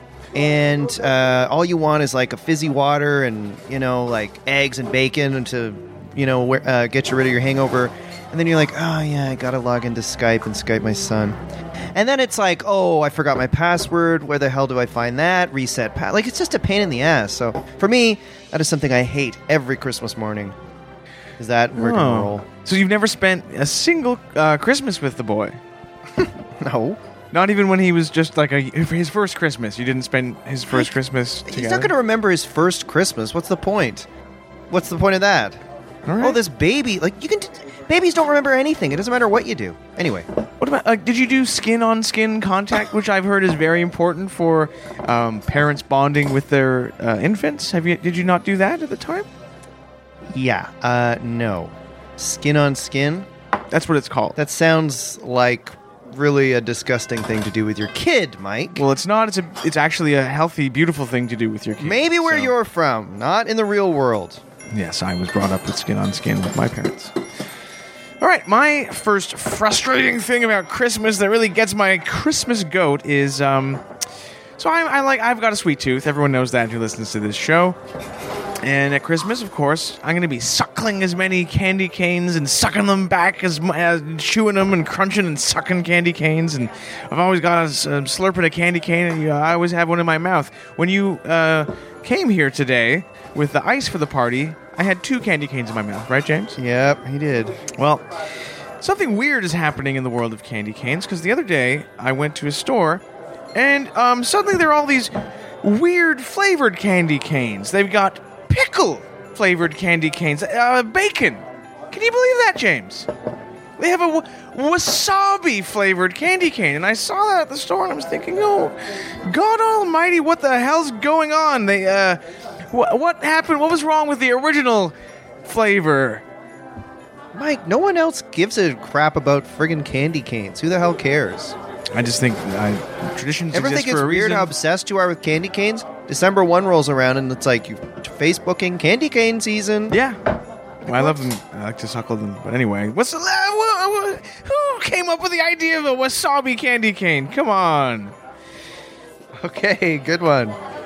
and uh, all you want is like a fizzy water and, you know, like eggs and bacon and to, you know, where, uh, get you rid of your hangover. And then you're like, oh, yeah, I gotta log into Skype and Skype my son. And then it's like, oh, I forgot my password. Where the hell do I find that? Reset pa Like, it's just a pain in the ass. So for me, that is something I hate every Christmas morning. Is that we're Oh. gonna roll? So you've never spent a single uh, Christmas with the boy. No, Not even when he was just like a, for his first Christmas. You didn't spend his first Christmas together. he's not gonna remember his first Christmas. What's the point? What's the point of that? All right. Oh, this baby! Like you can, t- babies don't remember anything. It doesn't matter what you do. Anyway, What about? Uh, did you do skin on skin contact, which I've heard is very important for um, parents bonding with their uh, infants? Have you? Did you not do that at the time? yeah, uh, no, skin on skin. That's what it's called. That sounds like really a disgusting thing to do with your kid, Mike. well, it's not. It's a. It's actually a healthy, beautiful thing to do with your kids. Maybe where so- you're from, not in the real world. Yes, I was brought up with skin on skin with my parents. All right, my first frustrating thing about Christmas that really gets my Christmas goat is um. So I, I like I've got a sweet tooth. Everyone knows that who listens to this show. And at Christmas, of course, I'm going to be suckling as many candy canes and sucking them back as, mu- as chewing them and crunching and sucking candy canes. And I've always got a s- um, slurping a candy cane, and you know, I always have one in my mouth. When you uh, came here today with the ice for the party, I had two candy canes in my mouth, right, James? Yep, he did. Well, something weird is happening in the world of candy canes because the other day I went to a store and um, suddenly there are all these weird flavored candy canes. They've got pickle flavored candy canes, uh, bacon. Can you believe that, James? They have a wa- wasabi flavored candy cane, and I saw that at the store, and I was thinking, "Oh, God Almighty, what the hell's going on? They, uh, wh- what happened? What was wrong with the original flavor?" Mike, no one else gives a crap about friggin' candy canes. Who the hell cares? I just think I, traditions Ever exist think it's for a weird reason. how obsessed you are with candy canes? December 1 rolls around and it's like you Facebooking candy cane season. yeah, Well, I love them. I like to suckle them. But anyway, what's the, uh, wha- wha- who came up with the idea of a wasabi candy cane? Come on. Okay, good one.